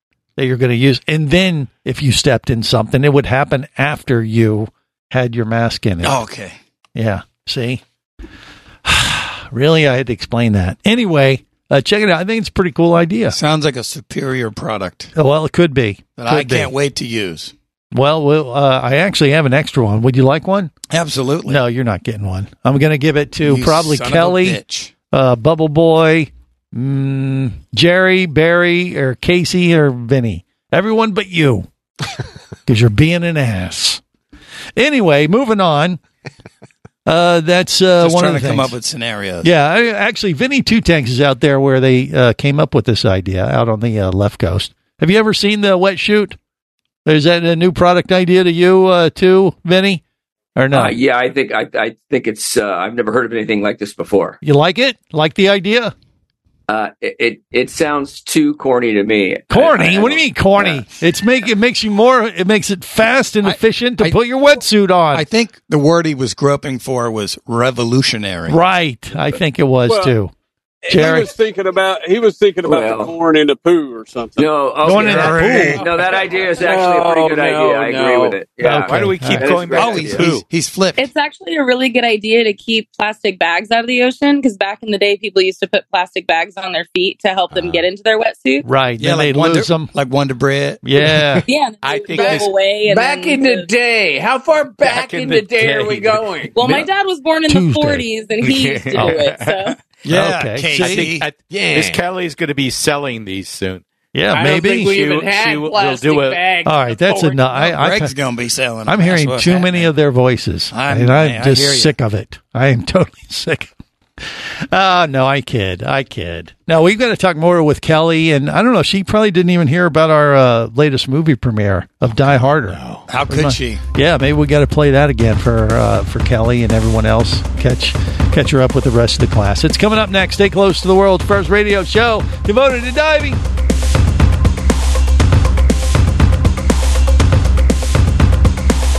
that you're going to use, and then if you stepped in something, it would happen after you had your mask in it. Oh, okay. Yeah. See? really? I had to explain that. Anyway, uh, check it out. I think it's a pretty cool idea. Sounds like a superior product. Well, it could be. That I Could be. can't wait to use. Well, we'll uh, I actually have an extra one. Would you like one? Absolutely. No, you're not getting one. I'm going to give it to You probably son of a Kelly, bitch. uh, Bubble Boy, mm, Jerry, Barry, or Casey, or Vinny. Everyone but you, because you're being an ass. Anyway, moving on. Uh, that's uh, Just one trying of the to come things. up with scenarios. Yeah, I, actually, Vinny Two Tanks is out there where they uh, came up with this idea out on the uh, left coast. Have you ever seen the wet shoot? Is that a new product idea to you uh, too, Vinny? Or Uh, not? yeah, I think I, I think it's. Uh, I've never heard of anything like this before. You like it? Like the idea? Uh, it, it it sounds too corny to me. Corny? what do you mean corny? It's make it makes you more. It makes it fast and efficient to put your wetsuit on. I think the word he was groping for was revolutionary. Right. I think it was Well, too. He was thinking about he was thinking about the corn in the poo or something. No, okay, Going in that- the pool. No, that idea is actually a pretty good No, idea. I no, agree with it. Yeah. Okay. Why do we keep That is going a great back to idea. Oh, He's, he's flipped. It's actually a really good idea to keep plastic bags out of the ocean because back in the day, people used to put plastic bags on their feet to help Uh-huh. them get into their wetsuit. Right. Yeah, then like they Wonder, lose them. Like Wonder Bread. Yeah. Yeah, and I they would drive away. And back then in the day, how far back, in, the, day, are we going? Well, my dad was born in Tuesday. the 40s, and he used to do Oh. it. So Yeah, Okay. Casey. I See? think I, Yeah. Miss Kelly's going to be selling these soon. Yeah, I don't maybe. think we even had will- will plastic do a- bags All right, that's before. enough. I- I- Greg's gonna be selling. I'm them. hearing That's what's too many of their voices, I'm- and I'm I- I just hear you. sick of it. I am totally sick. Uh, no, I kid, I kid. Now we've got to talk more with Kelly, and I don't know. She probably didn't even hear about our uh, latest movie premiere of Die Harder. How We could must- she? Yeah, maybe we got to play that again for uh, for Kelly and everyone else. Catch catch her up with the rest of the class. It's coming up next. Stay close to the world's first radio show devoted to diving.